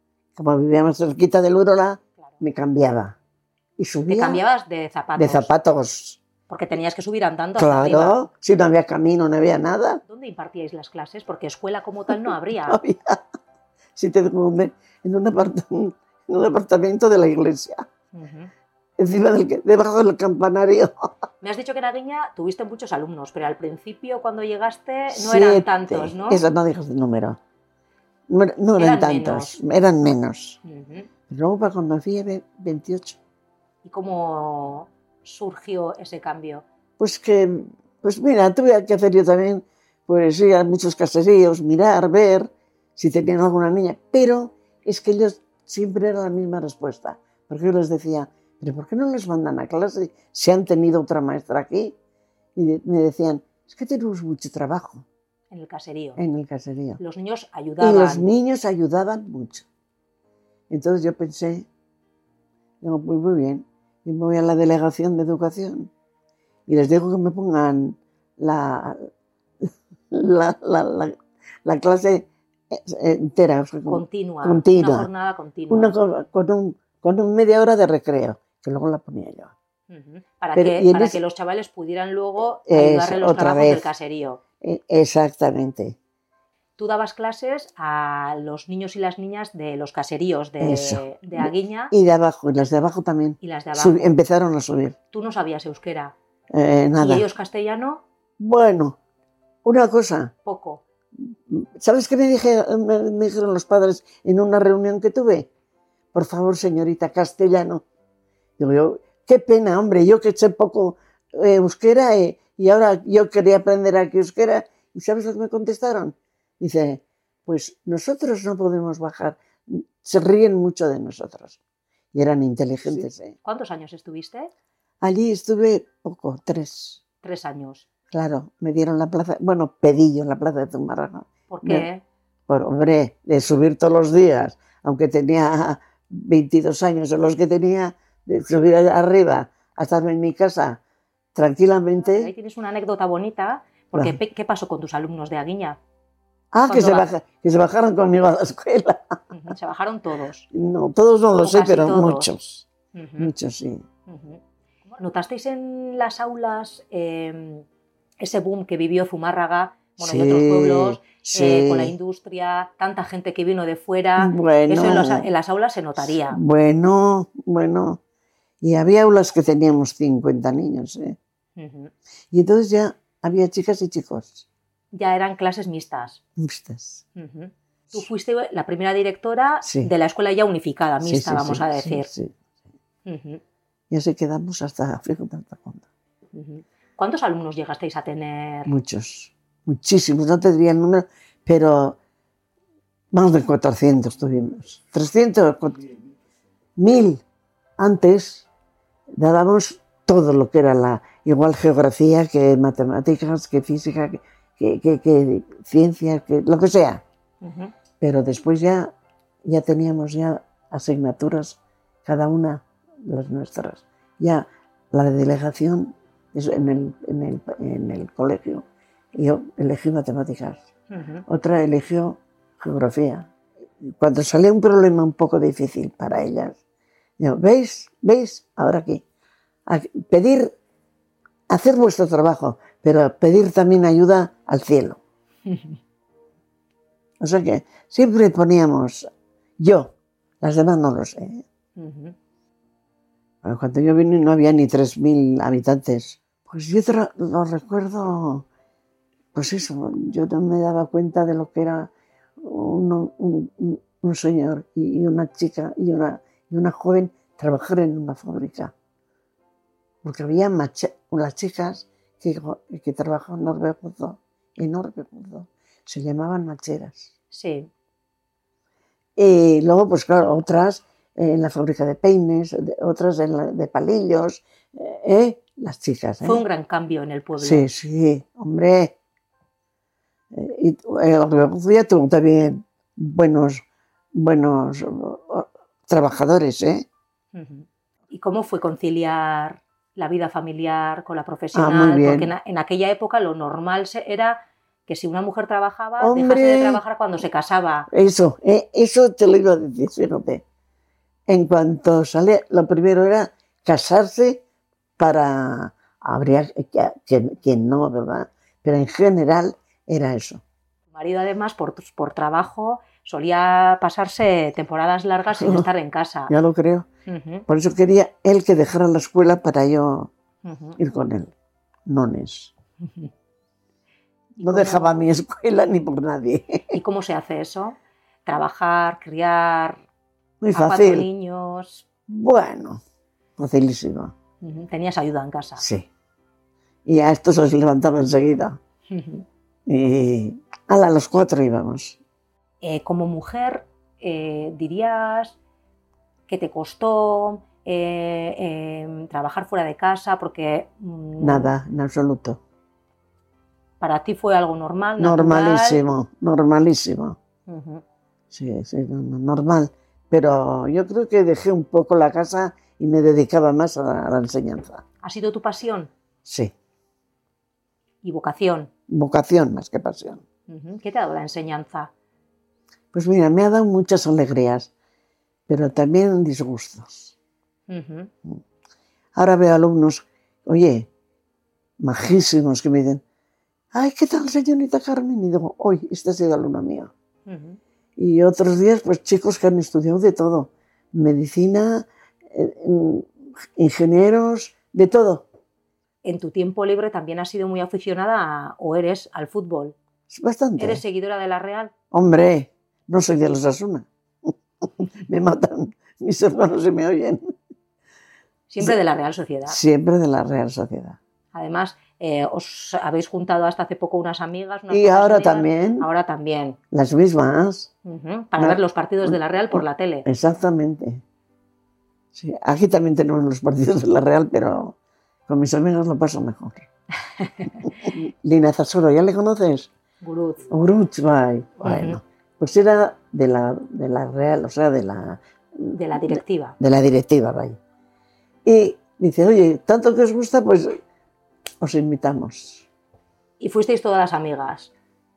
como vivíamos cerquita del Urula, claro. me cambiaba. Y subía Te cambiabas de zapatos. de zapatos. Porque tenías que subir andando hasta arriba. Claro, si no había camino, no había nada. ¿Dónde impartíais las clases? Porque escuela como tal no habría. no había. Si te conviene, en un, apart- en un apartamento de la iglesia, Ujú. encima del, que- debajo del campanario. Me has dicho que en Aguiña tuviste muchos alumnos, pero al principio cuando llegaste no Siete. eran tantos, ¿no? Esas no dejas el número. No, era- no eran, Eran tantos, eran menos. Ujú. Luego para cuando hacía ve- 28, ¿Y cómo surgió ese cambio? pues que, pues mira, tuve que hacer yo también, pues ir a muchos caseríos, mirar, ver si tenían alguna niña. Pero es que ellos siempre era la misma respuesta. Porque yo les decía, ¿pero por qué no les mandan a clase si han tenido otra maestra aquí? Y de- me decían, es que tenemos mucho trabajo En el caserío. en el caserío. Los niños Y ayudaban. los niños ayudaban mucho. Entonces yo pensé, digo, pues muy bien, yo me voy a la delegación de educación y les digo que me pongan la, la, la, la- la clase eh, entera, o sea, con, continua, Continua. Una jornada continua. una co- con un, con un media hora de recreo, que luego la ponía yo. Ujú. Para, Pero- y que, en para ese- que los chavales pudieran luego Es- ayudarle en los otra trabajos vez. del caserío. E- Exactamente, Tú dabas clases a los niños y las niñas de los caseríos Eso. de, de Aguiña y, y em de abajo, y las de abajo también las de abajo. sub- empezaron a subir. Tú no sabías euskera. Eh, nada. Y ellos castellano, Bueno, una cosa. poco. ¿Sabes qué me, dije, me, me dijeron los padres en una reunión que tuve? Por favor, señorita, castellano. Digo yo, qué pena, hombre, yo que sé poco eh, euskera eh, y ahora yo quería aprender aquí euskera. ¿Y sabes lo que me contestaron? Dice, pues nosotros no podemos bajar. Se ríen mucho de nosotros. Y eran inteligentes. ¿eh? ¿Cuántos años estuviste? Allí estuve poco, tres. Tres años. Claro, me dieron la plaza, bueno, pedí yo la plaza de Zumárraga. ¿Por Bien. qué? Por Pues, hombre, de subir todos los días, aunque tenía 22 años o los que tenía, de subir arriba hasta en mi casa Ahí tranquilamente. tienes una anécdota bonita. Porque, Claro. pe- ¿Qué pasó con tus alumnos de Aguiña? Ah, que cuando se, va- baja- que se bajaron conmigo a la escuela. Ujú, Se bajaron todos. No, todos no lo O sé, casi pero todos. Mm. muchos, Ujú. muchos sí. Ujú. ¿Notasteis en las aulas eh, ese boom que vivió Zumárraga bueno, y otros Sí, pueblos sí. eh, con la industria, tanta gente que vino de fuera? Bueno, Eso en, los- en las aulas se notaría. bueno, bueno. Y había aulas que teníamos 50 niños, ¿eh? Ujú. Y entonces ya había chicas y chicos Ya eran clases mixtas. mixtas. Ujú. Tú fuiste la primera directora Sí. de la escuela ya unificada, Sí, mixta, sí, vamos sí, a sí, decir. sí. Ujú, Y así quedamos hasta, fíjate hasta cuándo. ujú. ¿Cuántos alumnos llegasteis a tener? Muchos, muchísimos, no te diría el número, pero más de 400 tuvimos. 300, cu- 1000. Antes dábamos todo lo que era la, igual geografía que matemáticas, que física, que, que, que, que ciencias, que lo que sea. Ujú. Pero después ya, ya teníamos ya asignaturas, cada una las nuestras. Ya la delegación es en el, en el, en el colegio, yo elegí matemáticas, Ujú. otra eligió geografía. Cuando salió un problema un poco difícil para ellas, yo, ¿veis? ¿Veis? Ahora aquí. A- Pedir, hacer vuestro trabajo, pero pedir también ayuda al cielo. O sea que siempre poníamos yo, las demás no lo sé. ¿eh? Ujú. Cuando yo vine no había ni 3.000 habitantes. Pues yo tra- lo recuerdo, pues eso, yo no me daba cuenta de lo que era uno- un, un- un señor y una chica y una, y una joven trabajar en una fábrica. Porque había macha- las chicas que, que trabajó en Orbegozo, en Orbegozo, se llamaban macheras. Sí, Y luego, pues claro, otras eh, en la fábrica de peines, de- otras en la- de palillos, eh, ¿eh? las chicas. ¿eh? fue un gran cambio en el pueblo. Sí, sí, hombre. Eh, Y eh, Orbegozo ya tuvo también buenos, buenos o- o- trabajadores, ¿eh? Ujú. ¿Y cómo fue conciliar la vida familiar con la profesional? Ah, muy bien. Porque en, a- en aquella época lo normal se- era que si una mujer trabajaba, dejase Hombre. de trabajar cuando se casaba. Eso, eh, eso te lo iba a decir, fíjate. En cuanto sale, lo primero era casarse para habría eh, que- que- quien no, ¿verdad? Pero en general era eso. Tu marido, además, por, por trabajo, solía pasarse temporadas largas sin estar en casa. Ya lo creo. Ujú, Por eso quería él que dejara la escuela para yo ujú, ir con él. Nones. ujú. ¿Y No cómo- dejaba mi escuela ni por nadie. ¿Y cómo se hace eso? Trabajar, criar Muy a cuatro fácil. niños. Bueno, facilísimo. Ujú, Tenías ayuda en casa. Sí. Y a estos los levantaba enseguida. Ujú. Y ala, a los cuatro íbamos. Eh, como mujer, eh, dirías que te costó eh, eh, trabajar fuera de casa porque mm, Nada, en absoluto. para ti fue algo normal. natural. Normalísimo, normalísimo. Ujú. Sí, sí, no, no, normal. Pero yo creo que dejé un poco la casa y me dedicaba más a la, a la enseñanza. Ha sido tu pasión Sí, y vocación. vocación más que pasión. Ujú. ¿Qué te ha dado la enseñanza? Pues mira, me ha dado muchas alegrías, pero también disgustos. Ujú. Ahora veo alumnos, oye, majísimos que me dicen, ay, ¿qué tal, señorita Carmen? Y digo, hoy, esta ha sido alumna mía. Ujú. Y otros días, pues chicos que han estudiado de todo, medicina, eh, mm, ingenieros, de todo. En tu tiempo libre también has sido muy aficionada a- o eres al fútbol. Es bastante. ¿Eres seguidora de la Real? Hombre, no soy de los Asuna. me matan, mis hermanos se me oyen. Siempre Sí. de la Real Sociedad. Siempre de la Real Sociedad. Además, eh, os habéis juntado hasta hace poco unas amigas. unas Y pocas ahora amigas. también, Ahora también. las mismas, Ujú, Para No. Eh. ver los partidos de la Real por la tele. exactamente. Sí, aquí también tenemos los partidos de la Real, pero con mis amigos lo paso mejor. Lina Zasuro, ¿ya le conoces? Guruz. Urutz, bai. Bueno, pues era de la, de la Real, o sea, de la, De la directiva. de la directiva, bai. Y dice, oye, tanto que os gusta, pues os invitamos, Y fuisteis todas las amigas.